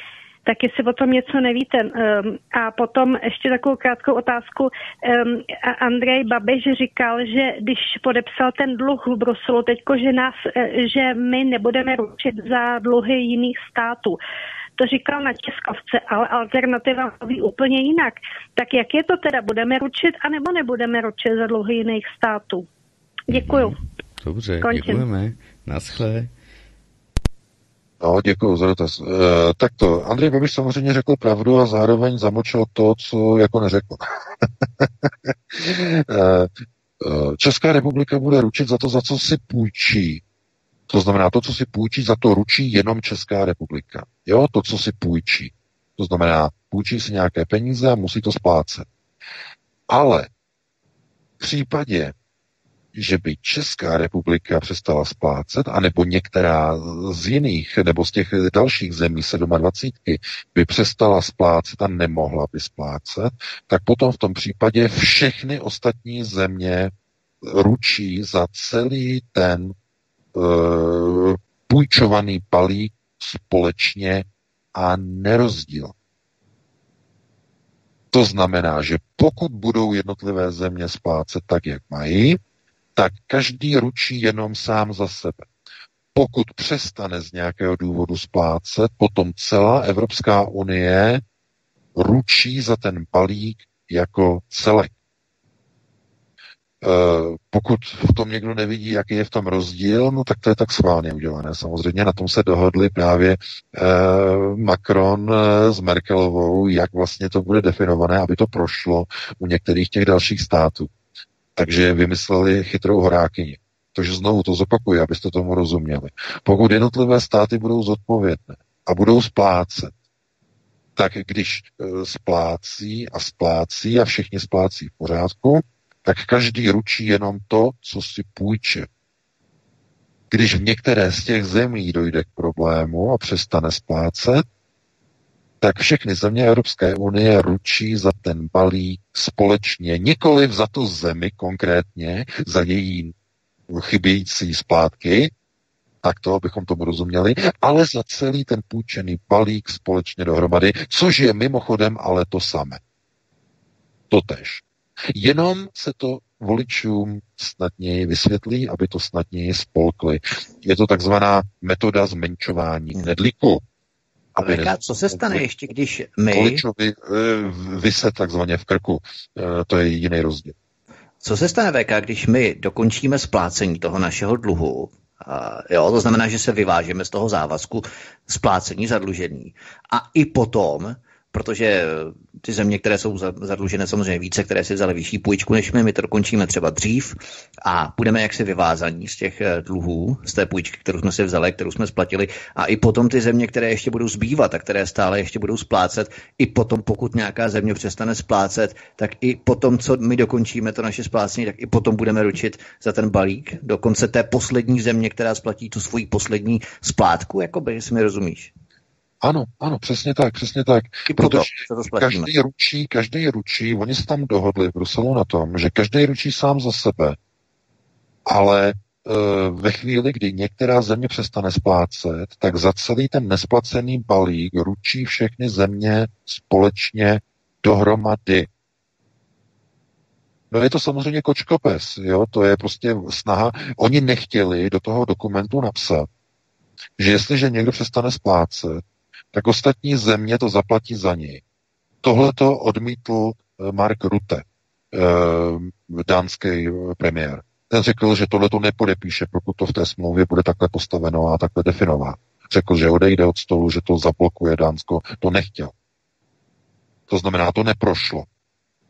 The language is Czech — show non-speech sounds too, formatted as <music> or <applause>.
tak jestli o tom něco nevíte. Um, a potom ještě takovou krátkou otázku. Um, Andrej Babiš říkal, že když podepsal ten dluh v Bruselu teďko, že, nás, e, že my nebudeme ručit za dluhy jiných států. To říkal na tiskovce, ale alternativa mluví úplně jinak. Tak jak je to teda? Budeme ručit anebo nebudeme ručit za dluhy jiných států? Děkuju. Dobře, Končím. děkujeme. Naschle. No, děkuji za dotaz. E, tak to, Andrej Babiš samozřejmě řekl pravdu a zároveň zamlčel to, co jako neřekl. <laughs> e, Česká republika bude ručit za to, za co si půjčí. To znamená, to, co si půjčí, za to ručí jenom Česká republika. Jo, to, co si půjčí. To znamená, půjčí si nějaké peníze a musí to splácet. Ale v případě, že by Česká republika přestala splácet, anebo některá z jiných, nebo z těch dalších zemí 27 by přestala splácet a nemohla by splácet, tak potom v tom případě všechny ostatní země ručí za celý ten uh, půjčovaný balík společně a nerozdíl. To znamená, že pokud budou jednotlivé země splácet tak, jak mají, tak každý ručí jenom sám za sebe. Pokud přestane z nějakého důvodu splácet, potom celá Evropská unie ručí za ten balík jako celek. E, pokud v tom někdo nevidí, jaký je v tom rozdíl, no tak to je tak schválně udělané. Samozřejmě na tom se dohodli právě e, Macron e, s Merkelovou, jak vlastně to bude definované, aby to prošlo u některých těch dalších států. Takže vymysleli chytrou horákyni. Takže znovu to zopakuju, abyste tomu rozuměli. Pokud jednotlivé státy budou zodpovědné a budou splácet, tak když e, splácí a splácí a všichni splácí v pořádku, tak každý ručí jenom to, co si půjče. Když v některé z těch zemí dojde k problému a přestane splácet, tak všechny země Evropské unie ručí za ten balík společně, nikoli za to zemi konkrétně, za její chybějící splátky, tak to, abychom tomu rozuměli, ale za celý ten půjčený balík společně dohromady, což je mimochodem ale to samé. Totež. Jenom se to voličům snadněji vysvětlí, aby to snadněji spolkli. Je to takzvaná metoda zmenšování knedlíku. Ale co se stane ještě, když my... Voličovi eh, vyse takzvaně v krku. Eh, to je jiný rozdíl. Co se stane, VK, když my dokončíme splácení toho našeho dluhu, a, jo, to znamená, že se vyvážeme z toho závazku splácení zadlužení. A i potom protože ty země, které jsou zadlužené samozřejmě více, které si vzali vyšší půjčku než my, my to dokončíme třeba dřív a budeme jaksi vyvázaní z těch eh, dluhů, z té půjčky, kterou jsme si vzali, kterou jsme splatili a i potom ty země, které ještě budou zbývat a které stále ještě budou splácet, i potom, pokud nějaká země přestane splácet, tak i potom, co my dokončíme to naše splácení, tak i potom budeme ručit za ten balík do konce té poslední země, která splatí tu svoji poslední splátku, jakoby, jestli mi rozumíš. Ano, ano, přesně tak, přesně tak. Protože to každý ručí, každý ručí, oni se tam dohodli v Bruselu na tom, že každý ručí sám za sebe. Ale e, ve chvíli, kdy některá země přestane splácet, tak za celý ten nesplacený balík ručí všechny země společně dohromady. No je to samozřejmě kočkopes, jo, to je prostě snaha. Oni nechtěli do toho dokumentu napsat, že jestliže někdo přestane splácet, tak ostatní země to zaplatí za něj. Tohle to odmítl eh, Mark Rutte, eh, dánský premiér. Ten řekl, že tohle to nepodepíše, pokud to v té smlouvě bude takhle postaveno a takhle definovat. Řekl, že odejde od stolu, že to zablokuje Dánsko. To nechtěl. To znamená, to neprošlo.